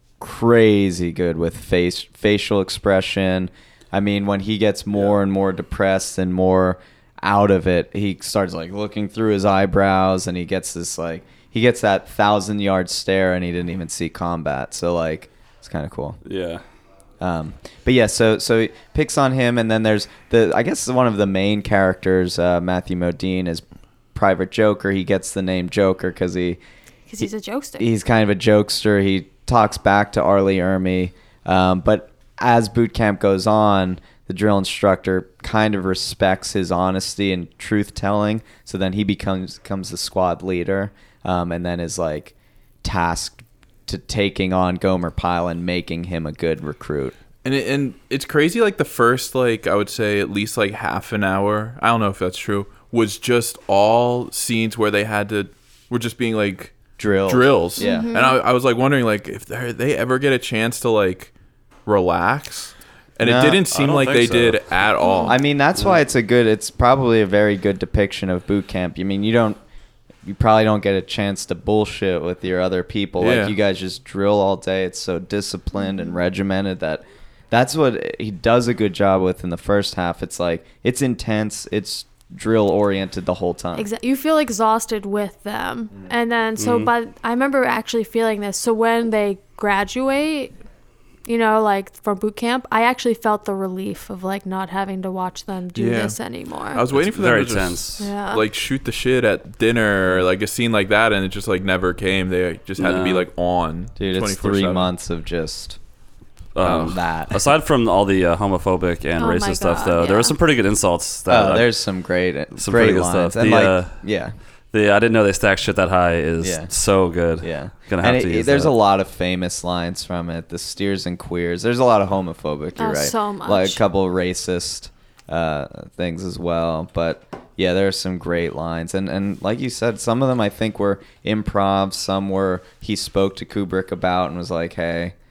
crazy good with face facial expression. I mean, when he gets more and more depressed and more out of it, he starts like looking through his eyebrows and he gets this like he gets that thousand yard stare and he didn't even see combat. So like it's kind of cool. Yeah. Um, but yeah, so so he picks on him, and then there's the I guess one of the main characters, uh, Matthew Modine, is Private Joker. He gets the name Joker because he because he's a jokester. he's kind of a jokester. He talks back to Arlie Ermy, um, but as boot camp goes on, the drill instructor kind of respects his honesty and truth telling. So then he becomes becomes the squad leader, um, and then is like tasked to taking on Gomer Pyle and making him a good recruit. And it, and it's crazy. Like the first like I would say at least like half an hour. I don't know if that's true. Was just all scenes where they had to were just being like Drill. drills. Yeah. And I, I was like wondering like if they they ever get a chance to like relax. And No, it I didn't seem don't like think they so. did at all. I mean, that's why it's a good. It's probably a very good depiction of boot camp. You mean, you don't, you probably don't get a chance to bullshit with your other people. Yeah. Like you guys just drill all day. It's so disciplined and regimented that that's what he does a good job with in the first half. It's like it's intense. It's drill oriented the whole time. Exa- you feel exhausted with them and then so Mm-hmm. but i remember actually feeling this so when they graduate you know like from boot camp i actually felt the relief of like not having to watch them do Yeah. this anymore I was waiting It's for them very to just, tense. Yeah. like shoot the shit at dinner or like a scene like that, and it just like never came. They just had to be No. like on. Dude, it's 24/7. three months of just Um, Oh, that. Aside from all the uh, homophobic and Oh my racist stuff, God, though, there yeah. were some pretty good insults. That Oh, I- there's some great, Some great pretty good lines. stuff. And The, like, uh, yeah. the I didn't know they stacked shit that high is Yeah. so good. Yeah, Gonna have and to it- use There's that. a lot of famous lines from it. The steers and queers. There's a lot of homophobic. You're Oh, right. so much. Like a couple of racist uh, things as well. But yeah, there are some great lines, and and like you said, some of them I think were improv. Some were he spoke to Kubrick about and was like, hey.